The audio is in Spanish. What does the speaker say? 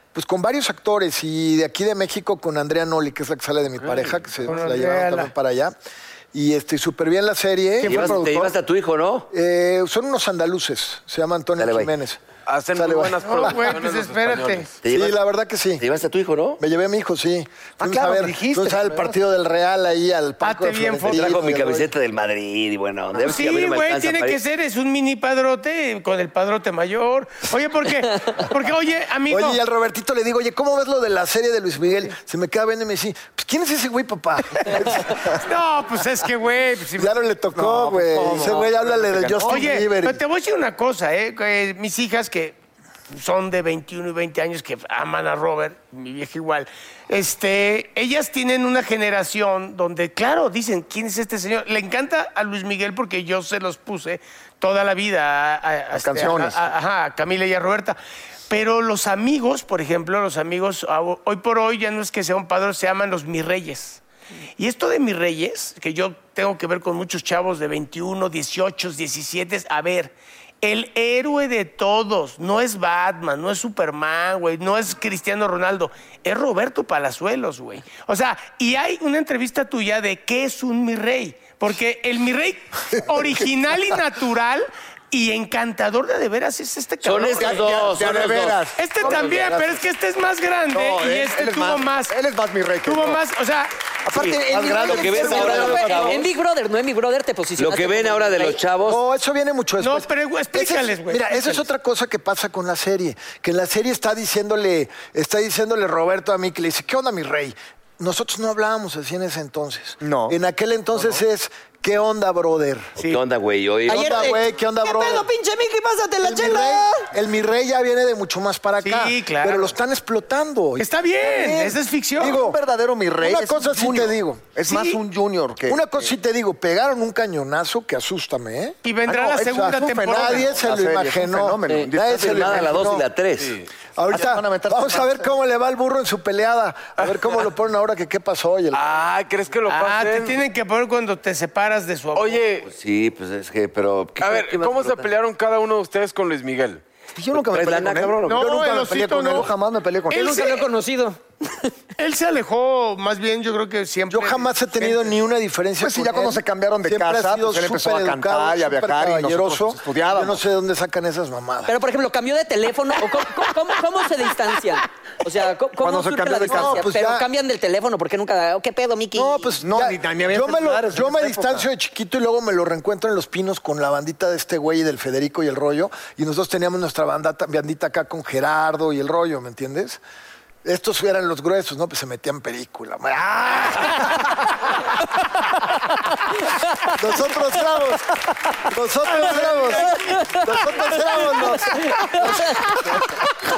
Pues con varios actores y de aquí de México con Andrea Noli, que es la que sale de mi pareja, que se, Con se la Andrea, llevaron la- también para allá. Y este, súper bien la serie. Llevas- te llevaste a tu hijo, ¿no? Eh, son unos andaluces, se llama Antonio Dale, bye. Jiménez. hacen Sale, muy güey. buenas No, güey, producciones. pues, los espérate. españoles. ¿Te Sí, llevas- la verdad que sí. Te llevaste a tu hijo, ¿no? Me llevé a mi hijo, sí. Fuimos claro, a ver, dijiste, fuimos a ver el ¿verdad? partido del Real ahí al Hazte Paco de bien, Florentino Trajo y mi el rollo. camiseta del Madrid y bueno, onda. Es que Sí, a mí no me güey, alcanza tiene para que ir. ser, es un mini padrote con el padrote mayor. Oye, ¿por qué? Porque, oye, amigo. Oye, y al Robertito le digo, oye, ¿cómo ves lo de la serie de Luis Miguel? Se me queda viendo y me dice, pues, ¿quién es ese güey, papá? No, pues es que, güey. pues, si- ya no le tocó, güey. ese güey, háblale de Justin Oye, Bieber. pero te voy a decir una cosa, ¿eh? Que Mis hijas que son de 21 y 20 años que aman a Robert, mi vieja igual. Este, ellas tienen una generación donde, claro, dicen, ¿quién es este señor? Le encanta a Luis Miguel porque yo se los puse toda la vida a, a- a- este, canciones. a- a- ajá, a Camila y a Roberta. Pero los amigos, por ejemplo, los amigos, ah, hoy por hoy ya no es que sea un padre, se llaman los mis reyes. Y esto de mis reyes, que yo tengo que ver con muchos chavos de 21, 18, 17, a ver, el héroe de todos no es Batman, no es Superman, güey, no es Cristiano Ronaldo, es Roberto Palazuelos, güey. O sea, y hay una entrevista tuya de qué es un mi rey, porque el mi rey original y natural y encantador de de veras es este Son cabrón. estos dos. de son los dos. veras. Este también, pero es que este es más grande No, y él- este él es tuvo más, Él es más mi rey. que tuvo yo. más, o sea, Aparte, él más mi grande rey que es ves mi ahora rey. de los chavos. En Big Brother, no en Big Brother te Lo posicionaste. que ven como ahora de rey. los chavos. No, eso viene mucho No, después. pero, güey, Ese es- explícales, güey, Mira, esa explícales. es otra cosa que pasa con la serie. Que en la serie está diciéndole, está diciéndole Roberto a mí que le dice, ¿qué onda, mi rey? Nosotros no hablábamos así en ese entonces. No. En aquel entonces es, ¿qué onda, brother? ¿Qué onda, güey? Hoy Ayer- onda, eh, güey? ¿Qué onda, ¿Qué brother? pedo, pinche Mickey? Pásate la El mi, chela. rey, el mi rey ya viene de mucho más para Sí, acá. claro. Pero lo están explotando. Está bien, esa es ficción. Digo, un verdadero mi rey. Una es cosa un sí junior. te digo. Es Sí. más un junior que. Una cosa sí te digo, pegaron un cañonazo que asústame, ¿eh? y vendrá Ah, no, la es- segunda es un temporada. Nadie se La lo serie, es un imaginó. fenómeno. Nadie Está se lo firmada la 2 y imaginó. la 3. Ahorita van a aventar vamos sus a ver manchas. cómo le va el burro en su peleada. A ver cómo lo ponen ahora que qué pasó. Y el- Ah, ¿crees que lo Ah, te pasen? tienen que poner cuando te separas de su amor. Oye, Sí, pues es que, pero. ¿qué- a ver, qué más ¿cómo se preguntan? pelearon cada uno de ustedes con Luis Miguel? Yo nunca me ¿Traes peleé lana, con él. cabrón, o qué? Yo No, nunca el me peleé osito con él. no. Yo jamás me peleé con Él él. se- Nunca lo he conocido. él se alejó más bien, yo creo que siempre. Yo jamás he tenido ni una diferencia. Pues sí, con ya cuando él. se cambiaron de Siempre ha casa, sido pues él empezó súper a cantar y a educado, súper viajar y nosotros caballeroso. estudiábamos. Yo no sé de dónde sacan esas mamadas. Pero, por ejemplo, cambió de teléfono. ¿O cómo, cómo- cómo- cómo se distancian? O sea, ¿cómo, cómo Cuando se surge cambió la de distancia? No, pues Pero ya. cambian del teléfono, ¿por qué nunca? oh, ¿Qué pedo, Mickey? No, pues No, ya- ni- ni había yo me, lo- celulares en yo me esa distancio de chiquito y luego me lo reencuentro en Los Pinos con la bandita de este güey y del Federico y el rollo. Y nosotros teníamos nuestra banda, bandita acá con Gerardo y el rollo, ¿me entiendes? Estos eran los gruesos, ¿no? Pues se metían película. ¡Ah! Nosotros éramos, nosotros éramos, nosotros éramos los,